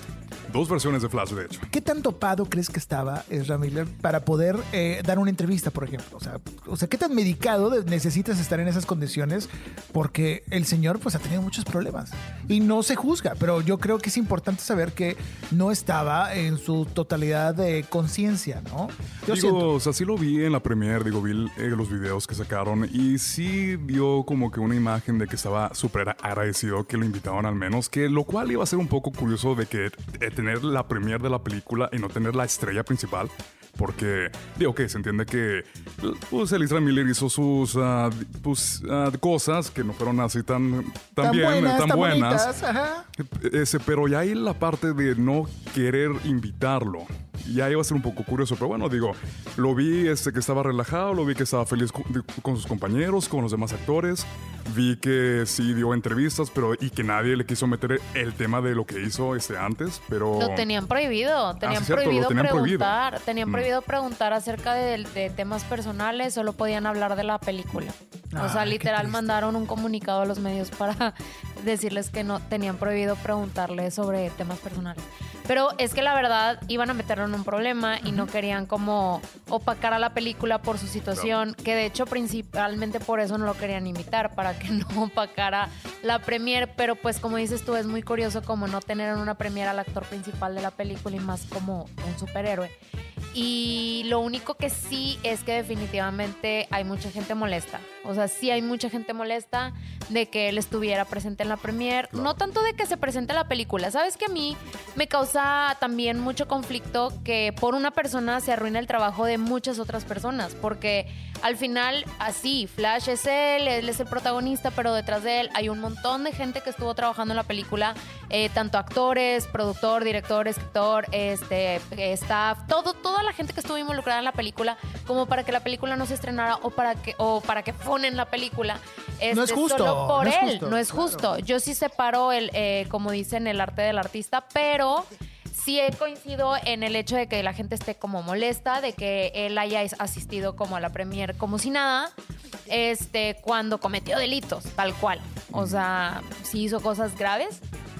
Dos versiones de Flash, de hecho. ¿Qué tan topado crees que estaba Ezra Miller para poder eh, dar una entrevista, por ejemplo? O sea, o sea, ¿qué tan medicado de- necesitas estar en esas condiciones? Porque el señor pues ha tenido muchos problemas y no se juzga, pero yo creo que es importante saber que no estaba en su totalidad de conciencia, ¿no? Yo digo, siento- o sea, sí lo vi en la premiere, digo, vi eh, los videos que sacaron y sí dio como que una imagen de que estaba súper agradecido que lo invitaban al menos, que lo cual iba a ser un poco curioso de que eh, tener la premiere de la película y no tener la estrella principal. Porque, digo, que se entiende que pues, el Israel Miller hizo sus ah, pues, ah, cosas que no fueron así tan, tan, bien, eh, tan buenas. bonitas, ajá. Ese, pero ya ahí la parte de no querer invitarlo. Ya iba a ser un poco curioso, pero bueno, digo, lo vi este, que estaba relajado, lo vi que estaba feliz con, de- con sus compañeros, con los demás actores, vi que sí dio entrevistas, pero y que nadie le quiso meter el tema de lo que hizo este antes, pero... Lo tenían prohibido, tenían sí, cierto, lo prohibido tenían prohibido. preguntar, tenían Mm. prohibido preguntar acerca de, de temas personales, solo podían hablar de la película. o sea, Ay, qué literal triste. mandaron un comunicado a los medios para decirles que no tenían prohibido preguntarle sobre temas personales. Pero es que la verdad iban a meterlo en un problema y no querían como opacar a la película por su situación, que de hecho principalmente por eso no lo querían invitar, para que no opacara la premier, pero pues como dices tú es muy curioso como no tener en una premier al actor principal de la película y más como un superhéroe. Y lo único que sí es que definitivamente hay mucha gente molesta. O sea, sí hay mucha gente molesta de que él estuviera presente en la premier. No tanto de que se presente la película. Sabes que a mí me causa también mucho conflicto que por una persona se arruina el trabajo de muchas otras personas. Porque al final, así, Flash es él, él es el protagonista, pero detrás de él hay un montón de gente que estuvo trabajando en la película eh, tanto actores, productor, director, escritor, este, staff, todo, toda la gente que estuvo involucrada en la película, como para que la película no se estrenara o para que, o para que ponen la película. No es este, justo, Solo por no es él, justo, no es claro. justo. Yo sí separo el, eh, como dicen, el arte del artista, pero sí he coincido en el hecho de que la gente esté como molesta, de que él haya es- asistido como a la premier como si nada, este, cuando cometió delitos, tal cual. O sea, sí hizo cosas graves.